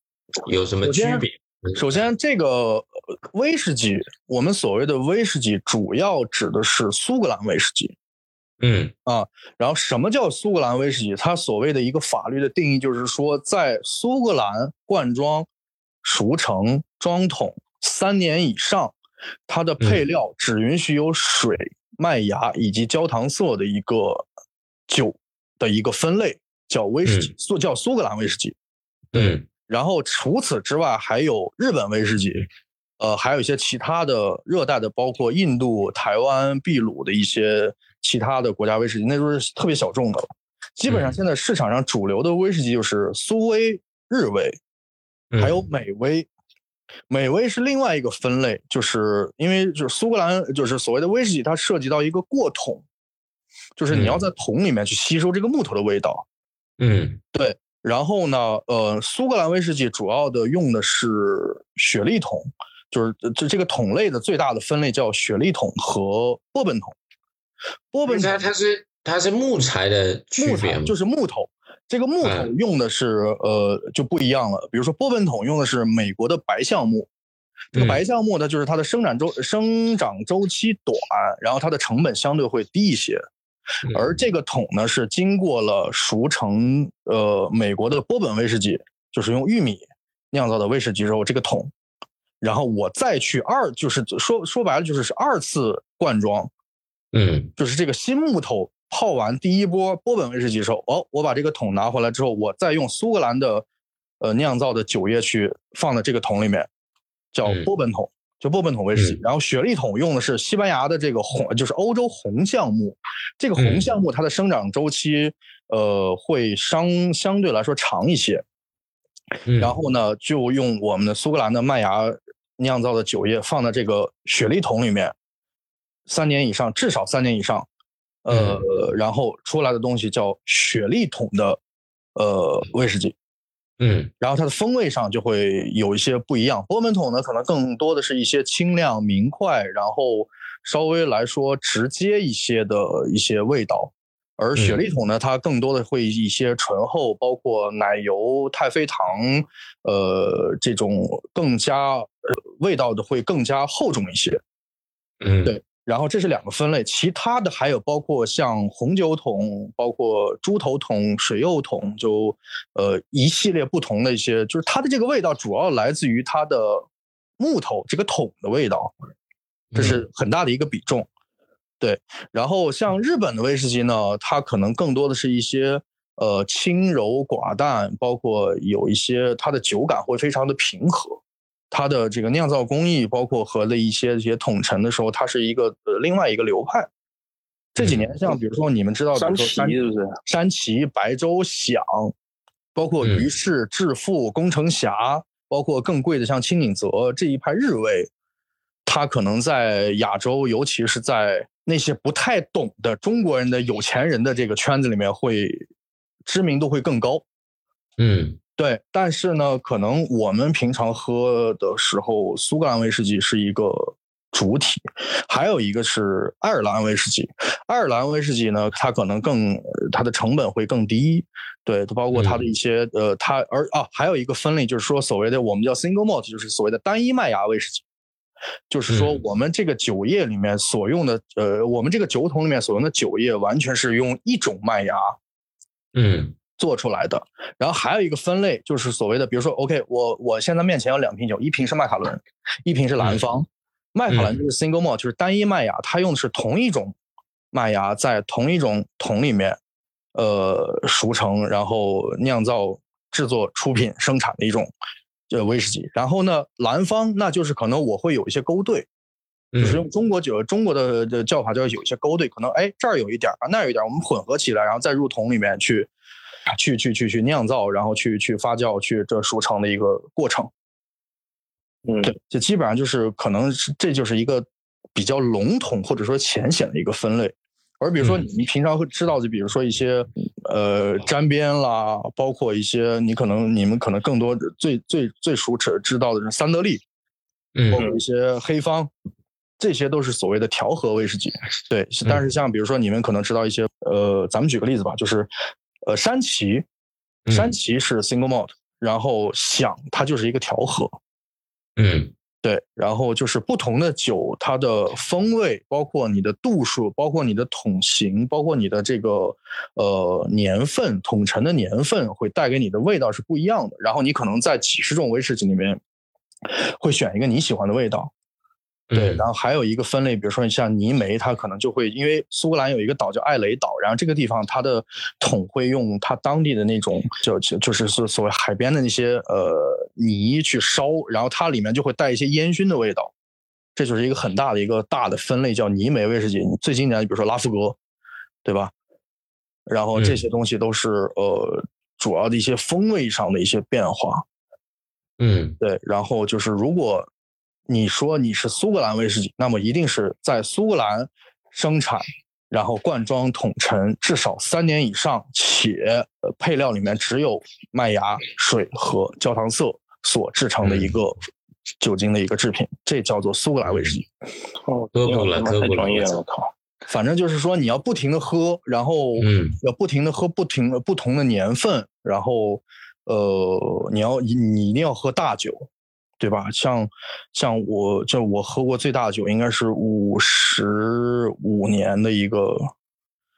有什么区别？首先，这个呃威士忌，我们所谓的威士忌，主要指的是苏格兰威士忌。嗯啊然后什么叫苏格兰威士忌？它所谓的一个法律的定义就是说，在苏格兰灌装、熟成、装桶三年以上，它的配料只允许有水、麦芽以及焦糖色的一个酒的一个分类，叫威士忌，苏叫苏格兰威士忌。嗯然后除此之外，还有日本威士忌，呃，还有一些其他的热带的，包括印度、台湾、秘鲁的一些其他的国家威士忌，那都是特别小众的了。基本上嗯现在市场上主流的威士忌就是苏威、日威，嗯，还有美威。美威是另外一个分类，就是因为就是苏格兰就是所谓的威士忌，它涉及到一个过桶，就是你要嗯在桶里面去吸收这个木头的味道。嗯对然后呢，呃，苏格兰威士忌主要的用的是雪莉桶，就是这这个桶类的最大的分类叫雪莉桶和波本桶。波本桶它它是它是木材的区木？材就是木头，这个木头嗯用的是、呃就不一样了。比如说波本桶用的是美国的白橡木，这个嗯白橡木呢，就是它的生长周生长周期短，然后它的成本相对会低一些。嗯而。这个桶呢是经过了熟成，呃，美国的波本威士忌，就是用玉米酿造的威士忌之后，这个桶，然后我再去二，就是说说白了就是是二次灌装，嗯。就是这个新木头泡完第一波波本威士忌之后，哦，我把这个桶拿回来之后，我再用苏格兰的呃酿造的酒液去放在这个桶里面，叫嗯。波本桶，就波本桶威士忌。嗯然后雪莉桶用的是西班牙的这个红，就是欧洲红橡木。这个红嗯橡木它的生长周期呃会相相对来说长一些。嗯，然后呢，就用我们的苏格兰的麦芽酿造的酒液放在这个雪莉桶里面，三年以上，至少三年以上，呃，然后出来的东西叫雪莉桶的呃威士忌，嗯然后它的风味上就会有一些不一样。波本桶呢，可能更多的是一些清亮明快，然后稍微来说直接一些的一些味道。而雪莉桶呢，它更多的会一些醇厚，包括奶油、太妃糖，呃，这种更加呃味道的会更加厚重一些。嗯，对然后这是两个分类，其他的还有包括像红酒桶，包括猪头桶、水釉桶，就呃一系列不同的一些，就是它的这个味道主要来自于它的木头这个桶的味道，这是很大的一个比重。对，然后像日本的威士忌呢，它可能更多的是一些呃轻柔寡淡，包括有一些它的酒感会非常的平和。它的这个酿造工艺，包括和的一些一些统陈的时候，它是一个呃另外一个流派。这几年像比如说你们知道比如说崎是不是？山崎、白州、响，包括嗯于氏、致富、宫城侠，包括更贵的像青井泽这一派日味，它可能在亚洲，尤其是在那些不太懂的中国人的有钱人的这个圈子里面，会知名度会更高。嗯对，但是呢，可能我们平常喝的时候，苏格兰威士忌是一个主体，还有一个是爱尔兰威士忌。爱尔兰威士忌呢，它可能更呃它的成本会更低，对，它包括它的一些、呃，它而啊，还有一个分类就是说所谓的我们叫 single malt，就是所谓的单一麦芽威士忌。就是说，嗯我们这个酒液里面所用的，呃，我们这个酒桶里面所用的酒液，完全是用一种麦芽嗯做出来的。然后还有一个分类，就是所谓的，比如说，OK，我我现在面前有两瓶酒，一瓶是麦卡伦，一瓶是蓝方。麦卡伦就是 single malt，就是单一麦芽，它用的是同一种麦芽在同一种桶里面，呃，熟成，然后酿造、制作、出品、生产的一种呃威士忌。然后呢，蓝方那就是可能我会有一些勾兑，就是用嗯中国酒中国的的叫法叫有一些勾兑，可能哎这儿有一点儿啊那儿有一点儿，我们混合起来，然后再入桶里面去去去去去酿造，然后去去发酵，去这熟成的一个过程。嗯，对，就基本上就是可能是这就是一个比较笼统或者说浅显的一个分类。而比如说嗯你平常会知道就，比如说一些呃沾边啦，包括一些你可能你们可能更多最最最熟知知道的是三得利，包括嗯一些黑方，这些都是所谓的调和威士忌。对，但是像比如说你们可能知道一些呃，咱们举个例子吧，就是呃山崎，山嗯崎是 single malt，然后响它就是一个调和。嗯对，然后就是不同的酒，它的风味，包括你的度数，包括你的桶型，包括你的这个呃年份，桶陈的年份，会带给你的味道是不一样的。然后你可能在几十种威士忌里面，会选一个你喜欢的味道。对，嗯然后还有一个分类，比如说像泥煤，它可能就会因为苏格兰有一个岛叫艾雷岛，然后这个地方它的桶会用它当地的那种就就就是所所谓海边的那些呃泥去烧，然后它里面就会带一些烟熏的味道，这就是一个很大的一个大的分类，叫泥煤威士忌。最经典的比如说拉夫格，对吧？然后这嗯些东西都是呃主要的一些风味上的一些变化。嗯对，然后就是如果你说你是苏格兰威士忌，那么一定是在苏格兰生产，然后灌装桶陈至少三年以上，且呃配料里面只有麦芽、水和焦糖色所制成的一个酒精的一个制品，这叫做苏格兰威士忌。哦，太专业了，我靠！反正就是说你要不停的喝，然后嗯要不停的喝不停的不同的年份，然后呃，你要你一定要喝大酒，对吧？像像我就我喝过最大的酒应该是五十五年的一个，